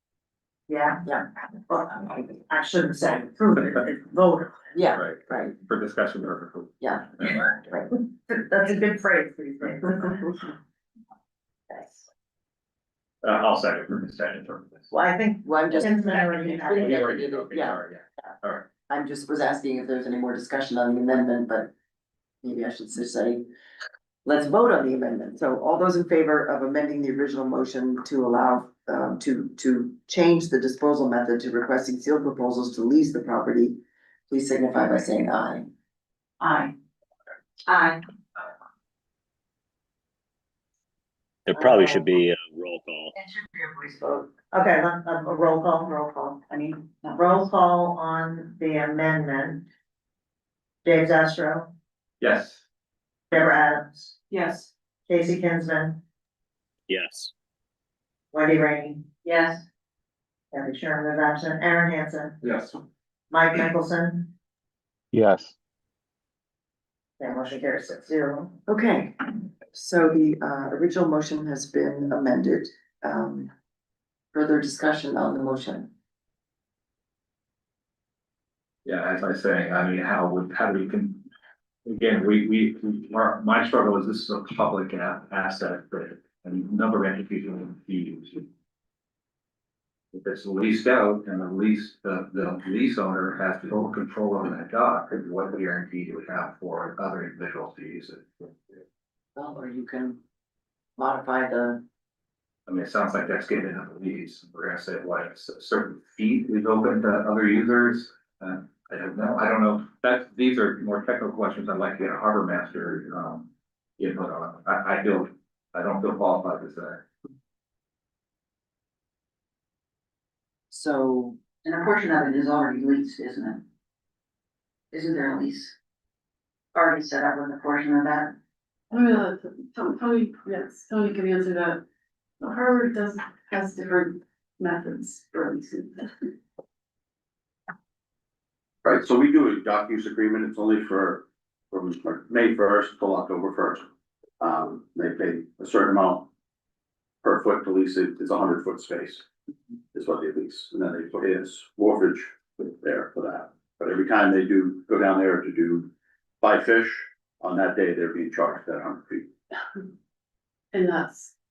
Yeah? Yeah. um, Well, I shouldn't say approve it, it's vote. yeah, Right, right, for discussion purposes. Uh, yeah, right. That's a good phrase, please. Well, Uh, I'll second for discussion purposes. I think. Well, I'm just, Kinsman already had it. We already did, okay, Yeah. sorry, All right, I'm just was asking if there's any more discussion on the amendment, but maybe I should just say, let's vote on the amendment. So all those in favor of amending the original motion to allow, um, to, to change the disposal method to requesting sealed proposals to lease the property, please signify by saying aye. Aye. Aye. There probably should be a roll call. It should be a voice vote. Okay, let- let- a roll call, roll call. I mean, not- Roll call on the amendment. Dave Zastro, yes. Deborah Adams, yes. Casey Kinsman, Yes. Wendy Rainey, Yes. Debbie Sherman is absent, Aaron Hanson, Yes. Mike Mickelson. Yes. That motion carries six zero. Okay, so the, uh, original motion has been amended. Um, further discussion on the motion? Yeah, as I was saying, I mean, how would, how do we can, again, we, we, we- our, my struggle is this is a public a- asset, but a number of entities will be using. If it's leased out and the lease, the, the lease owner has total control over that dock, and what guarantee do we have for other individuals to use it? Well, or you can modify the I mean, it sounds like that's getting into the weeds. We're gonna say, what, a cer- certain feet we've opened to other users? Uh, I don't know, I don't know. That's, these are more technical questions I'd like to get a harbor master, um, input on. I, I feel, I don't feel qualified to say. So, And a portion of it is already leased, isn't it? Isn't there a lease? Already set up with a portion of that? I don't know, Tony, Tony, yes, Tony can answer that. But Harvard does, has different methods for leasing. Right, so we do a dock use agreement, it's only for, from May first till October first. Um, they pay a certain amount per foot to lease it, it's a hundred foot space is what they lease, and then they put in wharfage there for that. But every time they do go down there to do, buy fish, on that day, they're being charged that hundred feet. And that's,